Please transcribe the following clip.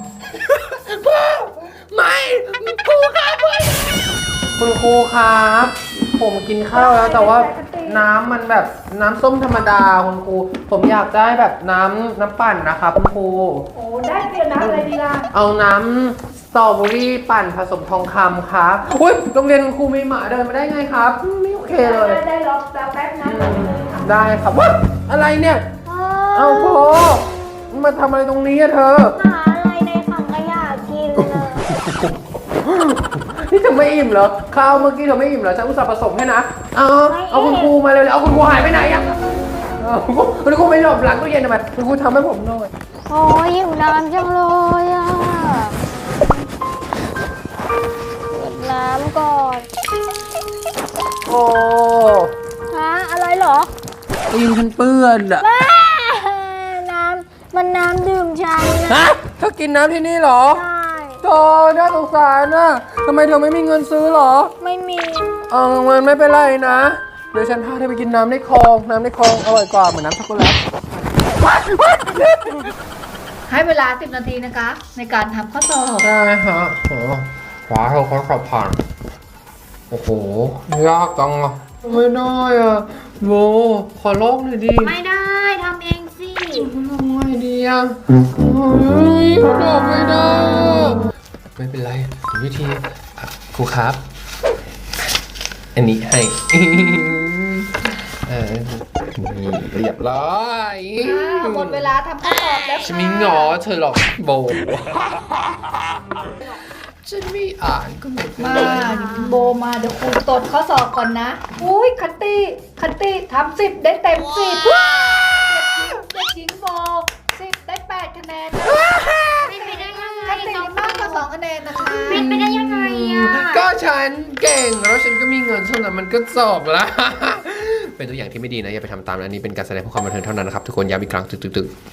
พ่อไม่ครูครับ คุณครูครับ ผมกินข้าวแล้ว แต่ว่าน้ำมันแบบน้ำส้มธรรมดาคุณครู ผมอยากได้แบบน้ำน้ำปั่นนะครับคุณครู โอ้ได้เปลี่ยนน้ำอะไรดีล่ะ เอาน้ำสตรอเบอรี่ปั่นผสมทองคำครับอุ้ยโรงเรียนคุณครูมีหมาเดินมาได้ไงครับอืมไม่โอเคเลย ได้ได้รอแป๊บนะได้ครับว้าอะไรเนี่ย เอาโพมาทำอะไรตรงนี้อะเธอ หาอะไรในถังขยะกินน่ะ นี่เธอไม่อิ่มเหรอข้าวเมื่อกี้เธอไม่อิ่มเหรอฉันอุตส่าห์ผสมให้นะเอาเอาคุณครูมาเลยเอาคุณครูหายไปไหนอะเอาคุณครูคุณครูไม่หลบหลังตู้เย็นทำไมคุณครูทำให้ผมหน่อยโอ้ยหิวน้ำจังเลยอะเปิดน้ำก่อนโอ้ฮะอะไรเหรอตีนฉันเปื้อนอะแม่น้ำมันน้ำดื่มฉันนะฮะเธอกินน้ำที่นี่เหรอ ใช่ โธ่น่าสงสารนะทำไมเธอไม่มีเงินซื้อเหรอ ไม่มี เออมันไม่เป็นไรนะ เดี๋ยวฉันพาเธอไปกินน้ำในคลอง น้ำในคลองอร่อยกว่าเหมือนน้ำช็อกโกแลตให้เวลา 10 นาทีนะคะ ในการทำข้อสอบ ได้ฮะโอ้ขวาเราเขาขับผ่าน โอ้โห ยากจังอะไม่ได้อะโบขอลอกหน่อยดิไม่ได้ทำเองสิ ทำไงดีอะเฮ้ยตอบไม่ได้อะ ไม่เป็นไรมีวิธีอะครูครับ อันนี้ให้เออนี่เรียบร้อยหมดเวลาทำข้อสอบแล้วฉันไม่งอเธอหรอกโบฉันไม่อ่านก็ไม่เป็นมาไรโบมาเดี๋ยวครูตรวจข้อสอบก่อนนะ อุ้ยคัตตี้คัตตี้ทำสิบได้เต็มสิบเด็กหญิงโบสิบได้แปดคะแนน นะเป็นไปได้ยังไงคัตตี้มากกว่าสองคะแนนนะคะเป็นไปได้ยังไงอะก็ฉันเก่งแล้วฉันก็มีเงินเท่านั้นมันก็สอบละ เป็นตัวอย่างที่ไม่ดีนะอย่าไปทำตามนะอันนี้เป็นการแสดงเพื่อความบันเทิงเท่านั้นนะครับทุกคนย้ำอีกครั้งตึกตึกตึก